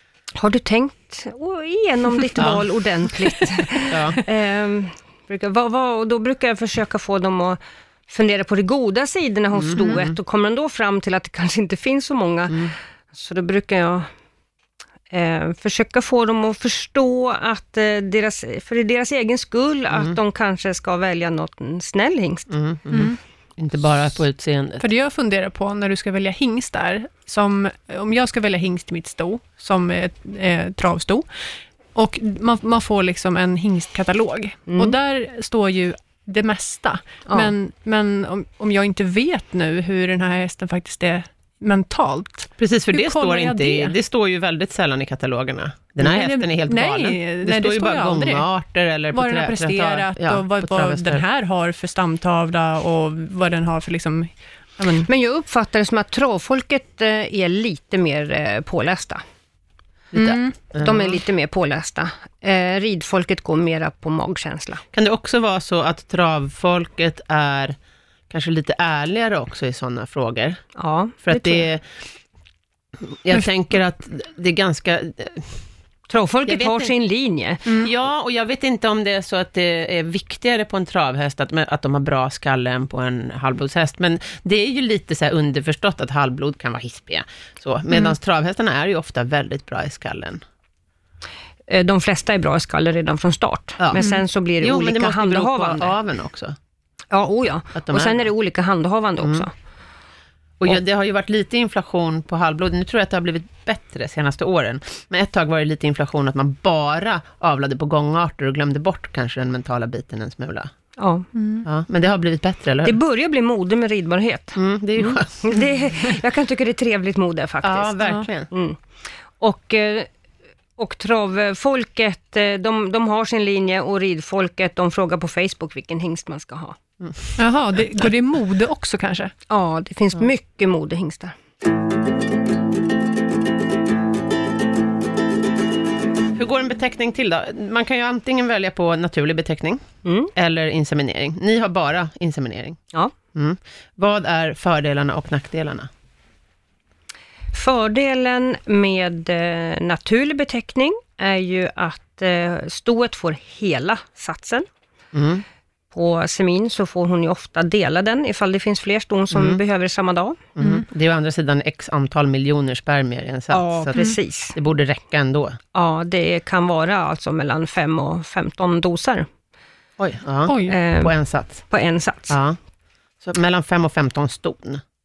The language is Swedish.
har du tänkt igenom ditt Ja. val ordentligt? Ja. Ehm, brukar, vad, vad, och då brukar jag försöka få dem att fundera på de goda sidorna hos Mm. stoet och kommer de då fram till att det kanske inte finns så många, så då brukar jag eh, försöka få dem att förstå att eh, deras, för deras egen skull, att de kanske ska välja något en snäll hingst. Mm, mm. Inte bara på utseendet. För det jag funderar på när du ska välja hingst där, som, om jag ska välja hingst i mitt sto, som är ett eh, travsto, och man, man får liksom en hingstkatalog. Mm. Och där står ju det mesta. Ja. Men, men om, om jag inte vet nu hur den här hästen faktiskt är mentalt. Precis, för Hur det står, kollar jag inte i, det? det står ju väldigt sällan i katalogerna. Den här Nej, det- hästen är helt nej, galen. nej, Det det står ju står ju bara aldrig. gångarter eller på Vad den har trä- presterat trätar- ja, och vad, på vad travhästar. den här har för stamtavla och vad den har för liksom... ja, men, Men jag uppfattar det som att travfolket eh, är lite mer eh, pålästa. Lite. Mm. De är lite mer pålästa. Eh, Ridfolket går mera på magkänsla. Kan det också vara så att travfolket är kanske lite ärligare också i sådana frågor? Ja, För att tror jag. det är... Jag tänker att det är ganska... Jag Travfolket vet har inte. sin linje. Ja, och jag vet inte om det är så att det är viktigare på en travhäst att, att de har bra skalle än på en halvblodshäst. Men det är ju lite så här underförstått att halvblod kan vara hispiga. Så, Mm. medan travhästarna är ju ofta väldigt bra i skallen. Eh, De flesta är bra i skallen redan från start, Ja. men sen så blir det Jo, men det olika måste bero på handhavande. aveln också. Ja, oh ja. Att de Och sen är- Mm. är det olika handhavande också. Och jag, det har ju varit lite inflation på halvblod. Nu tror jag att det har blivit bättre de senaste åren. Men ett tag var det lite inflation att man bara avlade på gångarter och glömde bort kanske den mentala biten en smula. Ja. Ja, men det har blivit bättre, eller Mm. Det hur? börjar bli mode med ridbarhet. Mm, det är ju skönt. Det, jag kan tycka det är trevligt mode faktiskt. Ja, verkligen. Och, eh, och travfolket, eh, de, de har sin linje och ridfolket, de frågar på Facebook vilken hingst man ska ha. jaha, det, går det i mode också kanske? Ja, det finns mycket modehingstar. Hur går en beteckning till då? Man kan ju antingen välja på naturlig beteckning Mm. eller inseminering. Ni har bara inseminering. Ja. Mm. Vad är fördelarna och nackdelarna? Fördelen med eh, naturlig beteckning är ju att eh, stoet får hela satsen. Mm. På semin så får hon ju ofta dela den ifall det finns fler ston som behöver samma dag. Mm. Det är ju å andra sidan x antal miljoner spermier i en sats. så att precis. det borde räcka ändå. Mm. Ja, det kan vara alltså mellan 5 och 15 doser Oj, ja. Oj. eh, På en sats. på en sats. Ja. Så mellan 5 och 15 ston.